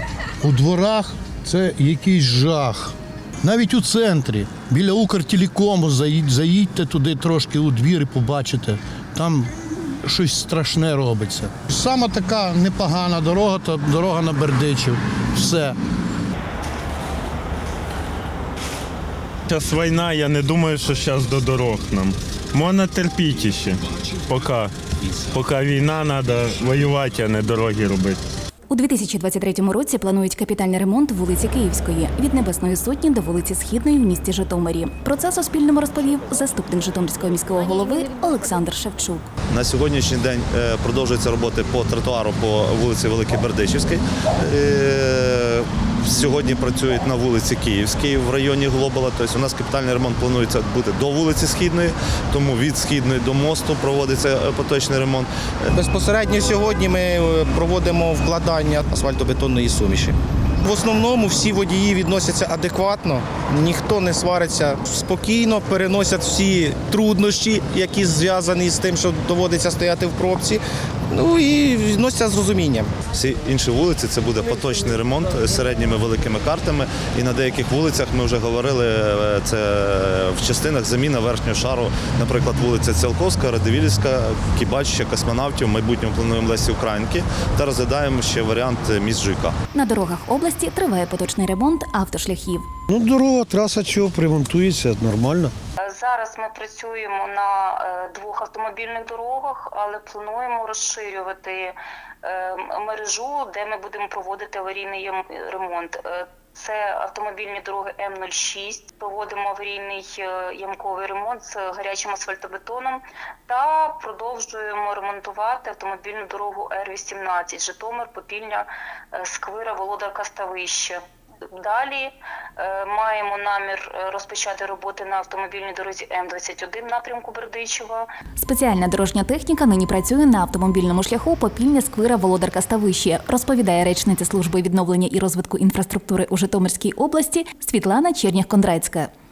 У дворах це якийсь жах. Навіть у центрі, біля Укртелекому, заїдьте туди трошки у двір і побачите. Там щось страшне робиться. Саме така непогана дорога, то дорога на Бердичів. Все. Зараз війна, я не думаю, що зараз до дорог нам. Можна терпіти ще. Поки. Поки війна, треба воювати, а не дороги робити. У 2023 році планують капітальний ремонт вулиці Київської від Небесної Сотні до вулиці Східної в місті Житомирі. Про це Суспільному розповів заступник Житомирського міського голови Олександр Шевчук. На сьогоднішній день е, продовжуються роботи по тротуару по вулиці Великій Бердичівській. Сьогодні працюють на вулиці Київській в районі Глобала. Тобто у нас капітальний ремонт планується бути до вулиці Східної, тому від Східної до мосту проводиться е, поточний ремонт. Безпосередньо сьогодні ми е, проводимо вкладання асфальтобетонної суміші. В основному всі водії відносяться адекватно, ніхто не свариться спокійно, переносять всі труднощі, які зв'язані з тим, що доводиться стояти в пробці. Ну і відносяться з розумінням. Всі інші вулиці це буде поточний ремонт з середніми великими картами. І на деяких вулицях ми вже говорили, е, це в частинах заміна верхнього шару, наприклад, вулиця Ціолковська, Радивілівська, Кібаччя, Космонавтів. В майбутньому плануємо Лесі Українки та розглядаємо ще варіант міст Жуйка. На дорогах області триває поточний ремонт автошляхів. Ну, дорога, траса чого, ремонтується нормально. Зараз ми працюємо на е, двох автомобільних дорогах, але плануємо розширювати е, мережу, де ми будемо проводити аварійний ремонт. Е, Це автомобільні дороги М06. Проводимо аварійний ямковий ремонт з гарячим асфальтобетоном та продовжуємо ремонтувати автомобільну дорогу Р-18 Житомир, Попільня, Сквира, Володарка, Ставище. Далі е, маємо намір е, розпочати роботи на автомобільній дорозі М21 напрямку Бердичева. Спеціальна дорожня техніка нині працює на автомобільному шляху Попільня Сквира Володарка Ставище, розповідає речниця служби відновлення і розвитку інфраструктури у Житомирській області Світлана Чернях-Кондрацька.